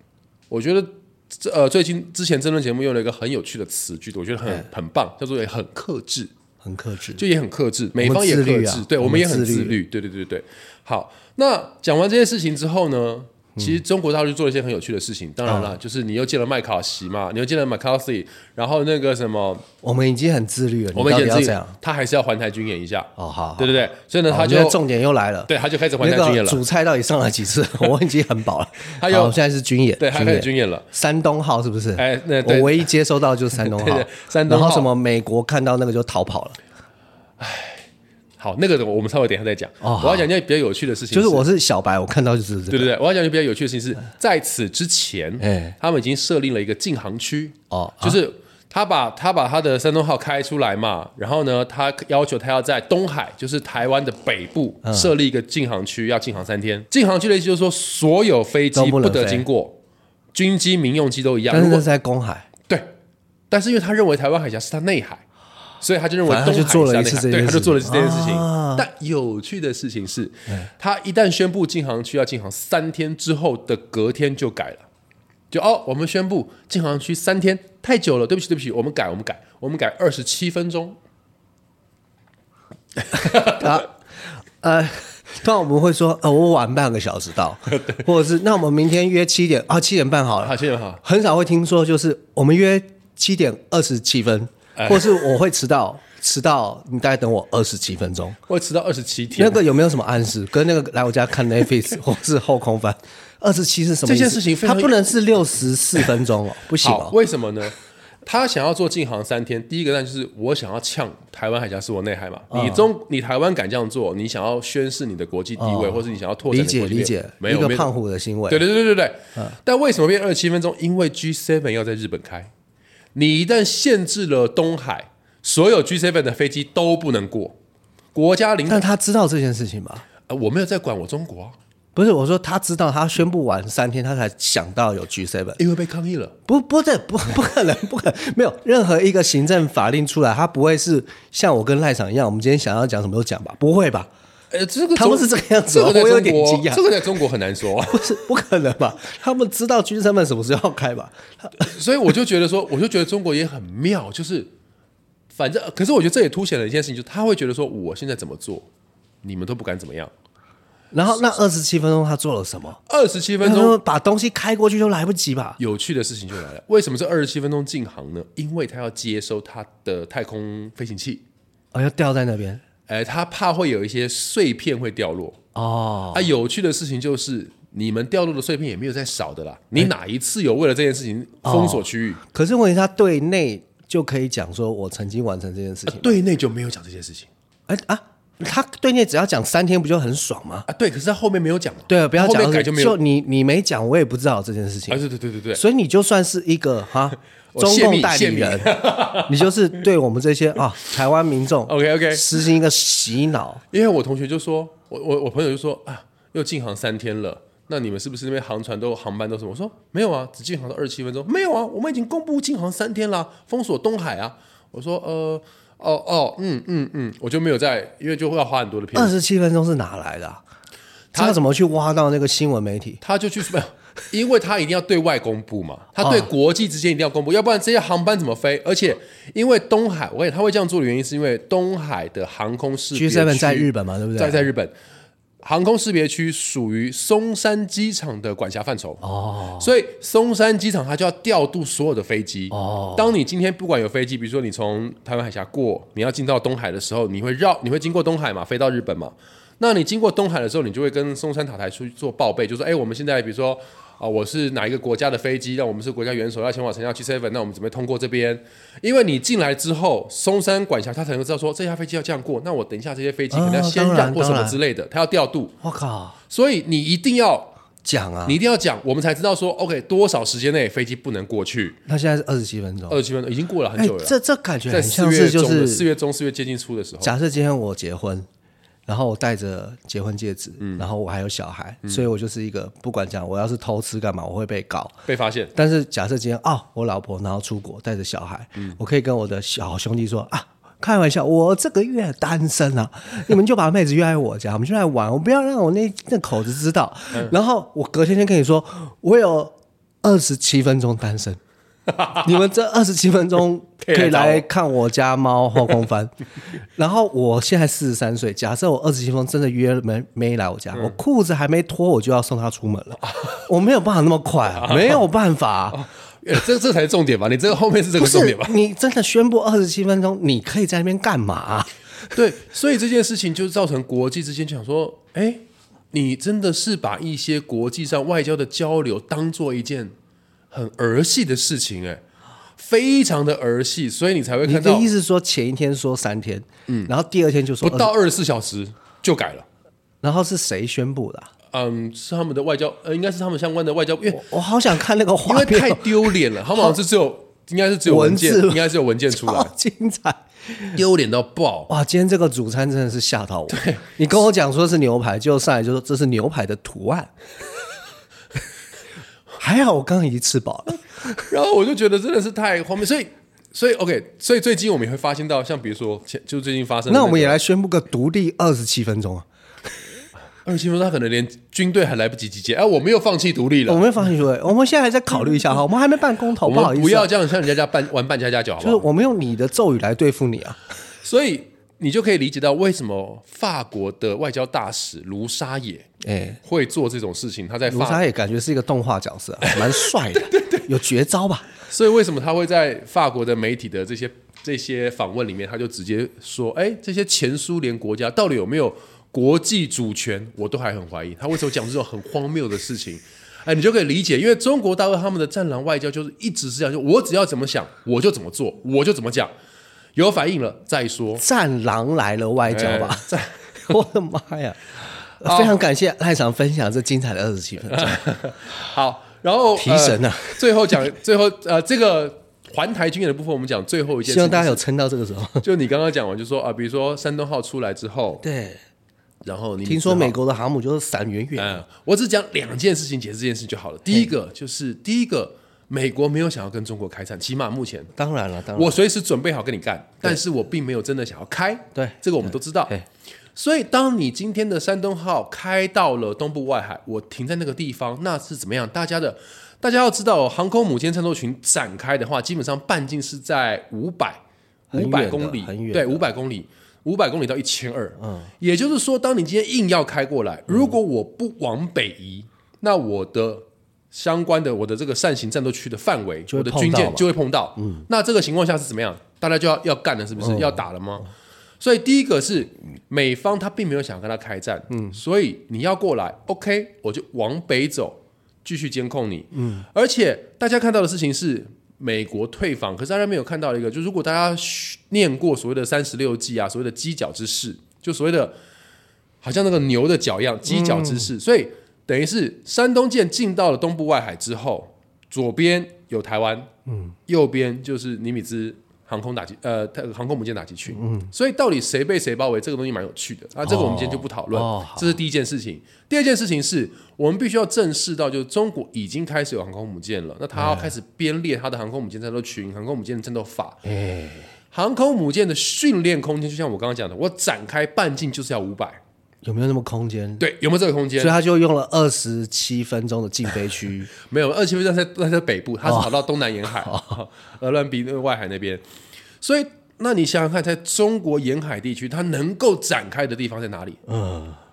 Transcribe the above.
我觉得，这呃，最近之前争论节目用了一个很有趣的词句，我觉得很、嗯很棒，叫做也很克制，很克制，就也很克制，美方也自克律制，啊对我我们们也很自自律律，对对对对。好，那讲完这些事情之后呢，嗯其实中国大陆就做了一些很有趣的事情，当然啊了，就是你又见了麦卡锡嘛，你又见了麦卡锡，然后那个什么，我们已经很自律了，我们你也到底要自己这样？，他还是要环台军演一下。哦，好，对对对，所以呢，好他我就觉得重点又来了。对，他就开始环那台军演了，个主菜到底上来几次？ 我已经很饱了。还有好现在是军演，对，他开始军演了。山东号是不是？哎那对我唯一接收到就是山东 对号对，山东号然后什么美国看到那个就逃跑了，好，那个我们稍微等一下再讲。哦我要讲一件比较有趣的事情，就是我是小白，我看到就是这对个对对，我要讲一件比较有趣的事情是，在此之前，哎他们已经设立了一个禁航区，哦，就是他把他把他的山东号开出来嘛，然后呢，他要求他要在东海，就是台湾的北部嗯设立一个禁航区，要禁航三天。禁航区的意思就是说，所有飞都机不能不得飞经过，军机、民用机都一样。但是如那果是在公海，对，但是因为他认为台湾海峡是他内海，所以他就认为反东正海他就做了是他一次内海这件对，他事就做了这件事情。啊哎但有趣的事情是，他一旦宣布禁航区要禁航三天之后的隔天就改了，就哦，我们宣布禁航区三天太久了，对不起，对不起，我们改，我们改，我们改二十七分钟。呃。那我们会说，呃，我晚半个小时 到，或者是那我们明天约七点啊，七点半好了。好，谢谢好。很少会听说，就是我们约七点二十七分，哎或是我会迟到，迟到你大概等我二十七分钟。我迟到二十七天那，个有没有什么暗示？跟那个来我家看 Netflix 或是后空翻，二十七是什么意思？这件事情非它常 不能是六十四分钟哦，不行好，哦。为什么呢？他想要做禁航三天，第一个呢就是我想要呛台湾海峡是我内海嘛，啊你中你台湾敢这样做，你想要宣示你的国际地位，哦或是你想要拓展理你的解国际理地位解，没一有个啊没有胖虎的行为，对对对对对对。但为什么变二十七分钟？因为 G Seven 要在日本开，你一旦限制了东海，所有 G Seven 的飞机都不能过。国家领导、但他知道这件事情吧？呃我没有在管我中国啊，不是，我说他知道，他宣布完三天，他才想到有 G seven。因为被抗议了。不，不对，不，不可能， 不可能，没有任何一个行政法令出来，他不会是像我跟赖场一样，我们今天想要讲什么都讲吧？不会吧？呃，这个他们中是这个样子这个哦在我有中点国惊，讶这个在中国很难说啊、不是，不可能吧？他们知道 G seven 什么时候要开吧？所以我就觉得说， 我就觉得中国也很妙，就是反正，可是我觉得这也凸显了一件事情，就是他会觉得说，我现在怎么做，你们都不敢怎么样。然后那二十七分钟他做了什么？二十七分他钟说把东西开过去都来不及吧？有趣的事情就来了，为什么是二十七分钟禁航呢？因为他要接收他的太空飞行器，哦，要掉在那边哎，他怕会有一些碎片会掉落。哦，啊，有趣的事情就是，你们掉落的碎片也没有再少的啦。你哪一次有为了这件事情封锁区域？可是问题他对内就可以讲说，我曾经完成这件事啊情。对内就没有讲这件事情哎啊，他对内只要讲三天不就很爽吗？啊，对，可是他后面没有讲嘛。对啊，不要后讲面改就没有就你你没讲，我也不知道这件事情啊，，对对对对对，所以你就算是一个哈 我中泄密共代理人， 你就是对我们这些啊台湾民众 OK，OK 实行一个洗脑。因为我同学就说，我我我朋友就说啊，又禁航三天了。那你们是不是那边航船都航班都什么？我说没有啊，只禁航到二十七分钟。没有啊，我们已经公布禁航三天啦，封锁东海啊。我说呃，哦哦，嗯嗯嗯，我就没有在，因为就会要花很多的篇二。十七分钟是哪来的、啊？他他怎么去挖到那个新闻媒体？他就去， 没有因为他一定要对外公布嗯嘛，他对国际之间一定要公布，要不然这些航班怎么飞？而且因为东海，我跟你讲他会这样做的原因是因为东海的航空识别 G seven 在区日本嘛，对不对？在在日本，航空识别区属于松山机场的管辖范畴哦，所以松山机场它就要调度所有的飞机哦。当你今天不管有飞机，比如说你从台湾海峡过，你要进到东海的时候，你会绕，你会经过东海嘛，飞到日本嘛。那你经过东海的时候，你就会跟松山塔台去做报备，就说：哎，我们现在比如说啊、我是哪一个国家的飞机？那我们是国家元首要前往城下 G seven，那我们准备通过这边。因为你进来之后，松山管辖他才能知道说这架飞机要这样过，那我等一下这些飞机可能要哦先当然让或什当么然之类的，他要调度，我靠，所以你一定要讲啊！你一定要讲，我们才知道说 OK 多少时间内飞机不能过去。他现在是二十七分钟，二十七分钟已经过了哦很哎久，了，这这感觉在很四像月是中就的是四月中四月接近初的时候，假设今天我结婚，然后我戴着结婚戒指，嗯然后我还有小孩，所以我就是一个不管讲我要是偷吃干嘛，我会被告。被发现 但是假设今天哦，我老婆然后出国带着小孩，嗯我可以跟我的小兄弟说啊。开玩笑，我这个月单 身啊，你们就把妹子约来我家，我们就来玩，我不要让我那那口子知道。嗯然后我隔天就跟你说，我有二十七分钟单身，你们这二十七分钟 可以来可以找我来看我家猫后空翻。 然后我现在四十三岁，假设我二十七分钟真的约没没来我家，嗯我裤子还没脱，我就要送她出门 了，我没有办法那么快啊，没有办法啊、哎这这才是重点吧？你这个后面是这不个重点是吧？ 你真的宣布二十七分钟，你可以在那边干嘛、对，所以这件事情就造成国际之间就想说，哎，你真的是把一些国际上外交的交流当做一件很儿戏的事情，哎，非常的儿戏，所以你才会你看的到意思是说前一天说三天，嗯，然后第二天就说不，到二十四小时就改了。然后是谁宣布的啊、嗯，是他们的外交，呃，应该是他们相关的外交，因为我好想看那个因画为面太哦，丢脸了，他们好像是只有应该是只有文文件，字应该是有文件出 好来，精彩。丢脸到爆。哇，今天这个主餐真的是吓到我。你跟我讲说是牛排，就上来就说这是牛排的图案。 还好我刚刚已经吃饱了。然后我就觉得真的是太荒谬，所以所以 OK，所以最近我们也会发现到，像比如说前就最近发生的、那我们也来来宣布个独立二十七分钟啊！二十七分钟，他可能连军队还来不及集结，哎、我们又放弃独立我了，们放心 说，我们现在还在考虑一下哈，我们还没办公投，我哦不好意们不思、啊要，这样像人家家半玩扮家家酒，好不就好？是我们用你的咒语来对付你啊！所以你就可以理解到为什么法国的外交大使卢沙野哎，会做这种事情，他在卢法沙也感觉是一个动画角色 啊，蛮帅的，有绝招吧？所以为什么他会在法国的媒体的这些这些访问里面，他就直接说：“哎，这些前苏联国家到底有没有国际主权，我都还很怀疑。”他为什么讲这种很荒谬的事情？ 哎，你就可以理解，因为中国大陆他们的战狼外交就是一直是这样，就我只要怎么想，我就怎么做，我就怎么讲，有反应了再说。战狼来了外交吧，战，哎 我的妈呀！非常感谢赖场分享这精彩的二十七分钟，好，然后提神啊呃 最后讲，最后呃，这个环台军演的部分，我们讲最后一件事希望情，大家有撑到这个时候。就你刚刚讲完，就说啊、比如说山东号出来之后，对，然后你听说美美。国的航母就是闪远远，嗯，我只讲两件事情解释这件事就好了。第一个就是第一个，美国没有想要跟中国开战，起码目前当然了，当然，我随时准备好跟你干，但是我并没有真的想要开。对这个我们都知道对对。所以，当你今天的山东号开到了东部外海，我停在那个地方，那是怎么样？大家的，大家要知道哦，航空母舰战斗群展开的话，基本上半径是在五百很五远百的公里很，远对，的五百公里，五百公里到一千二。嗯，也就是说，当你今天硬要开过来，如果我不往北移，那我的相关的我的这个扇形战斗区的范围，就我会的碰军到舰嘛就会碰到。嗯，那这个情况下是怎么样？大家就要要干了，是不是？嗯要打了吗？所以第一个是美方他并没有想跟他开战，嗯，所以你要过来，OK，我就往北走，继续监控你，嗯，而且大家看到的事情是美国退防，可是大家没有看到一个，就如果大家嘘念过所谓的三十六计啊，所谓的犄角之势，就所谓的好像那个牛的脚一样，犄角之嗯势，所以等于是山东舰进到了东部外海之后，左边有台湾，嗯，右边就是尼米兹航空打击呃太航空母舰打击群，嗯，所以到底谁被谁包围，这个东西蛮有趣的啊，这个我们今天就不讨论，哦好这是第一件事情。第二件事情是我们必须要正视到，就是中国已经开始有航空母舰了，那它要开始编列它的航空母舰战斗群、航空母舰战斗法。哎航空母舰的训练空间，就像我刚刚讲的，我展开半径就是要五百，有没有那么空间？对，有没有这个空间所以？他就用了二十七分钟的禁飞 区，没有，二七分站在在在北部，它是跑到东南沿海，哦鹅銮鼻那个外海那边。所以，那你想想看，在中国沿海地区，它能够展开的地方在哪里？嗯，